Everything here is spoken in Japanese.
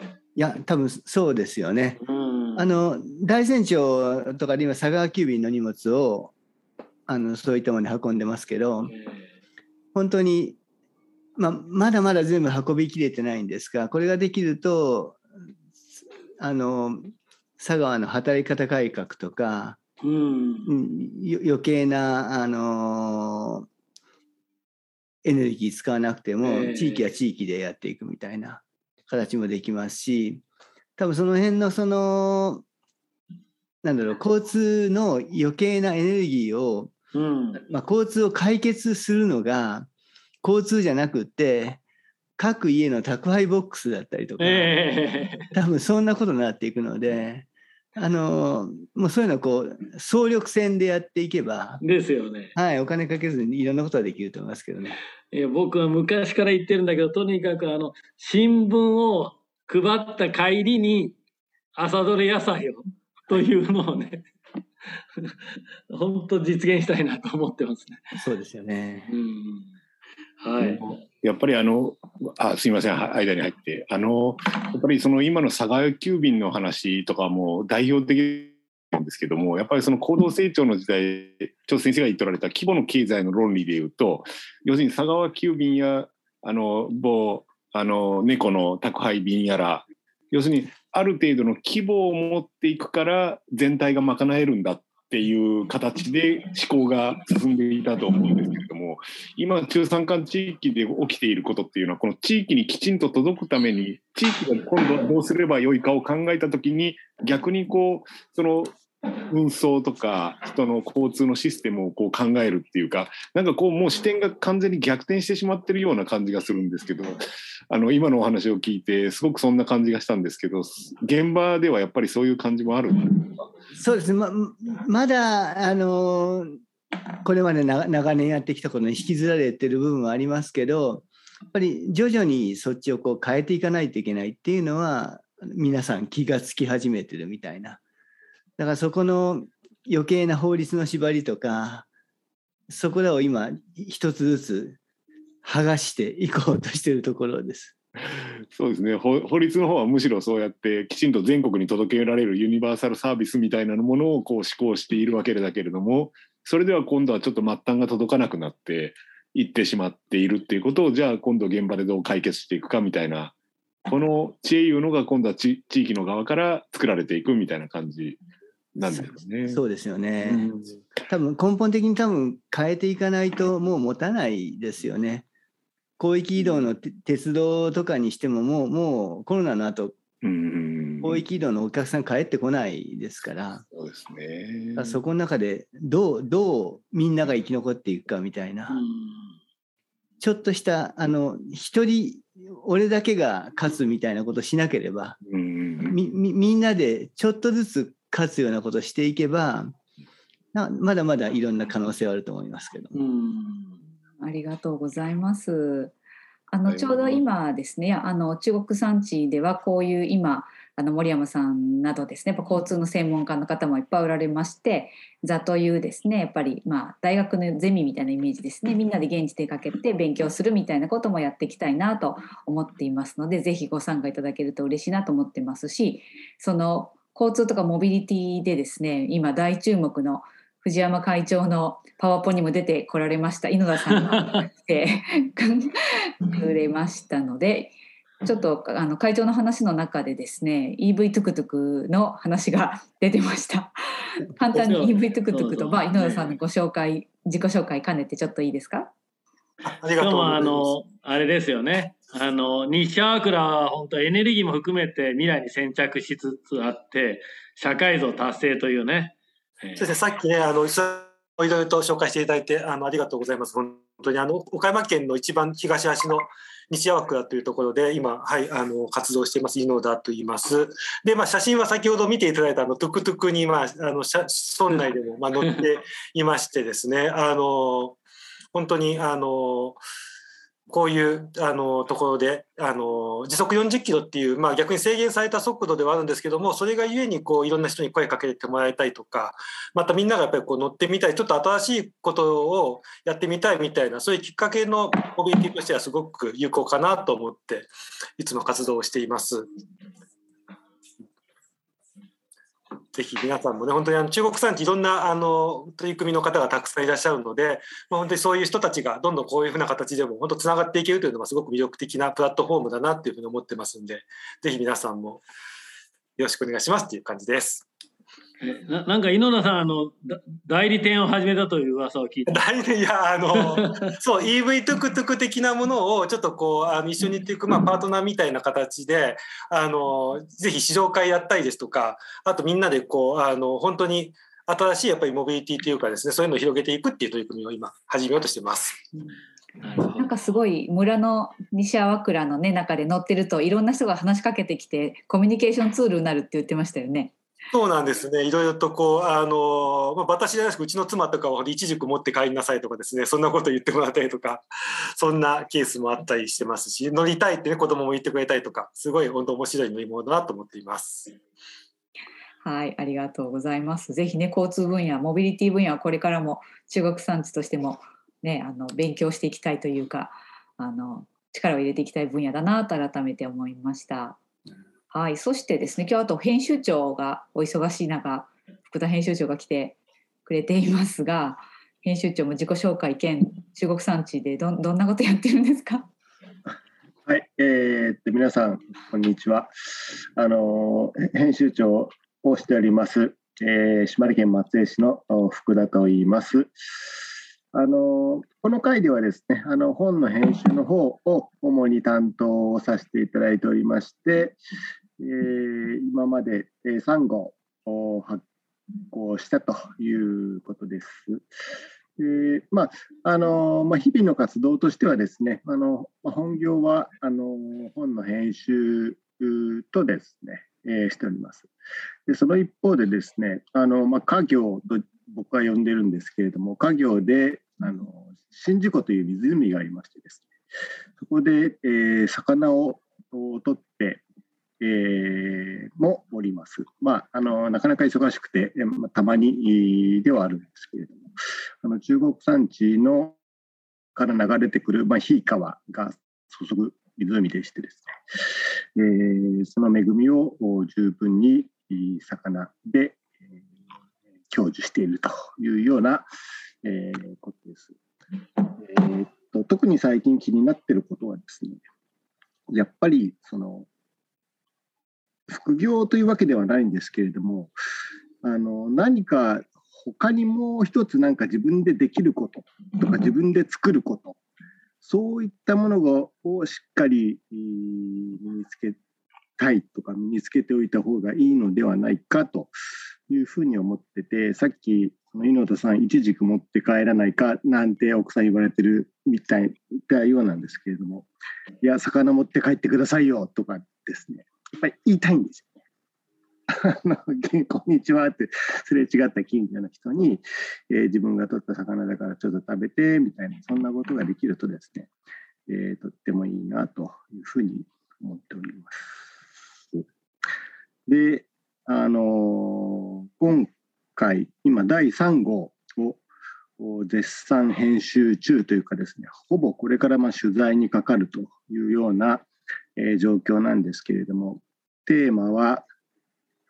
いや、多分そうですよね。うん。あの、大山町とかで今、佐川急便の荷物を、あの、そういったものに運んでますけど、え本当に、まあ、まだまだ全部運びきれてないんですが、これができると、あの、佐川の働き方改革とか、ーうん。余計な、あのエネルギー使わなくても、ええ地域は地域でやっていくみたいな形もできますし、多分その辺のその、なんだろう、交通の余計なエネルギーを、うん。まあ、交通を解決するのが、交通じゃなくって、各家の宅配ボックスだったりとか、ええ多分そんなことになっていくので、あのもうそういうのをこう総力戦でやっていけば、ですよね。はい、お金かけずにいろんなことはできると思いますけどね。いや僕は昔から言ってるんだけどとにかくあの新聞を配った帰りに朝どれ野菜をというのをね 本当実現したいなと思ってますね。そうですよね。うん、はい。やっぱりあの、あ、すみません、は間に入って。あの、やっぱりその今の佐川急便の話とかも代表的なんですけども、やっぱりその高度成長の時代、張先生が言っておられた規模の経済の論理でいうと、要するに佐川急便や、あの、某、あの、猫の宅配便やら、要するにある程度の規模を持っていくから全体が賄えるんだっていう形で思考が進んでいたと思うんですけれども今中山間地域で起きていることっていうのはこの地域にきちんと届くために地域が今度どうすればよいかを考えた時に逆にこうその運送とか人の交通のシステムをこう考えるっていうかなんかこうもう視点が完全に逆転してしまってるような感じがするんですけどあの今のお話を聞いてすごくそんな感じがしたんですけど現場ではやっぱりそういう感じもあるそうですね。ままだ、あのこれまで長長年やってきたことに引きずられてる部分はありますけど、やっぱり徐々にそっちをこう変えていかないといけないっていうのは、皆さん気がつき始めてるみたいな。だからそこの余計な法律の縛りとか、そこらを今一つずつ剥がしていこうとしているところです。そうですね法律の方はむしろそうやってきちんと全国に届けられるユニバーサルサービスみたいなものをこう施行しているわけだけれどもそれでは今度はちょっと末端が届かなくなっていってしまっているっていうことをじゃあ今度現場でどう解決していくかみたいなこの知恵いうのが今度は地域の側から作られていくみたいな感じなんですね。そうですよね。うん多分根本的に多分変えていかないともう持たないですよね。広域移動のて鉄道とかにしてももうもうコロナの後うん広域移動のお客さん帰ってこないですから、そうですね。そこの中でどうどうみんなが生き残っていくかみたいな、うんちょっとしたあの一人俺だけが勝つみたいなことしなければみみんなでちょっとずつ勝つようなことをしていけばなまだまだいろんな可能性はあると思いますけど。うんありがとうございます。あのはいちょうど今ですね、あの中国産地ではこういう今あの森山さんなどですねやっぱ交通の専門家の方もいっぱいおられまして座というですねやっぱりまあ大学のゼミみたいなイメージですねみんなで現地出かけて勉強するみたいなこともやっていきたいなと思っていますのでぜひご参加いただけると嬉しいなと思ってますしその交通とかモビリティでですね今大注目の藤山会長のパワポにも出てこられました井野田さんが来てくれましたのでちょっとあの会長の話の中でですね EV トゥクトゥクの話が出てました。簡単に EV トゥクトゥクと、まあ、井上さんのご紹介自己紹介兼ねてちょっといいですか？ありがとうございます。あのあれですよねあの西アークラは本当エネルギーも含めて未来に先着しつつあって社会像達成というね、先生さっきねあのいろいろと紹介していただいてあのありがとうございます。本当にあの岡山県の一番東端の西山倉というところで今、はい、あの活動しています。井野田と言います。で、まあ、写真は先ほど見ていただいたあのトゥクトゥクに、まあ、あの村内でも、まあ、乗っていましてですね。あの本当にあのこういうあのところであの時速40キロっていう、まあ、逆に制限された速度ではあるんですけどもそれがゆえにこういろんな人に声かけてもらいたいとかまたみんながやっぱりこう乗ってみたいちょっと新しいことをやってみたいみたいなそういうきっかけのモビリティとしてはすごく有効かなと思っていつも活動をしています。ぜひ皆さんもね、本当にあの中国産地いろんなあの取り組みの方がたくさんいらっしゃるので、まあ、本当にそういう人たちがどんどんこういうふうな形でも本当つながっていけるというのはすごく魅力的なプラットフォームだなというふうに思ってますんで、ぜひ皆さんもよろしくお願いしますという感じです。ななんか井野田さんあの代理店を始めたという噂を聞いて代理いやあの そう EV トゥクトゥク的なものをちょっとこうあの一緒にっていく、まあ、パートナーみたいな形であのぜひ試乗会やったりですとかあとみんなでこうあの本当に新しいやっぱりモビリティというかですねそういうのを広げていくっていう取り組みを今始めようとしてます。なんかすごい村の西粟倉のね中で乗ってるといろんな人が話しかけてきてコミュニケーションツールになるって言ってましたよね。そうなんですね。いろいろとこう、あの、まあ、私じゃなくうちの妻とかは、一軸持って帰りなさいとかですね、そんなこと言ってもらったりとか、そんなケースもあったりしてますし、乗りたいってね、子供も言ってくれたりとか、すごい本当面白い乗り物だなと思っています。はい、ありがとうございます。ぜひね、交通分野、モビリティ分野はこれからも中国産地としてもね、あの勉強していきたいというか、あの力を入れていきたい分野だなと改めて思いました。はい、そしてですね今日あと編集長がお忙しい中福田編集長が来てくれていますが 編集長も自己紹介兼中国産地でどどんなことやってるんですか？はい、えー、っと皆さんこんにちはあの編集長をしております、えー、島根県松江市の福田と言います。あのこの回ではですねあの本の編集の方を主に担当をさせていただいておりまして、えー、今まで3号発行したということです。えーまああのまあ、日々の活動としてはですねあの、まあ、本業はあの本の編集とですね、えー、しております。でその一方でですねあの、まあ、家業と僕は呼んでるんですけれども家業であの宍道湖という湖がありましてですねそこで、えー、魚を取ってえー、もおります。まあ、あのなかなか忙しくて、まあ、たまにではあるんですけれども、あの中国山地のから流れてくる、まあ、ひい川が注ぐ湖でしてですね、えー、その恵みを十分に魚で、えー、享受しているというような、えー、ことです。えー、っと特に最近気になっていることはですね、やっぱりその副業というわけではないんですけれどもあの何か他にもう一つ何か自分でできることとか自分で作ることそういったものをしっかり身につけたいとか身につけておいた方がいいのではないかというふうに思っててさっき井野田さん一軸持って帰らないかなんて奥さん言われてるみたいなようなんですけれどもいや魚持って帰ってくださいよとかですねっぱり言いたいんですよね。こんにちはってすれ違った近所の人に、えー、自分が取った魚だからちょっと食べてみたいなそんなことができるとですね、えー、とってもいいなというふうに思っております。で、あの今回、今、第3号を絶賛編集中というかですね、ほぼこれからま取材にかかるというような、え、状況なんですけれども、テーマは、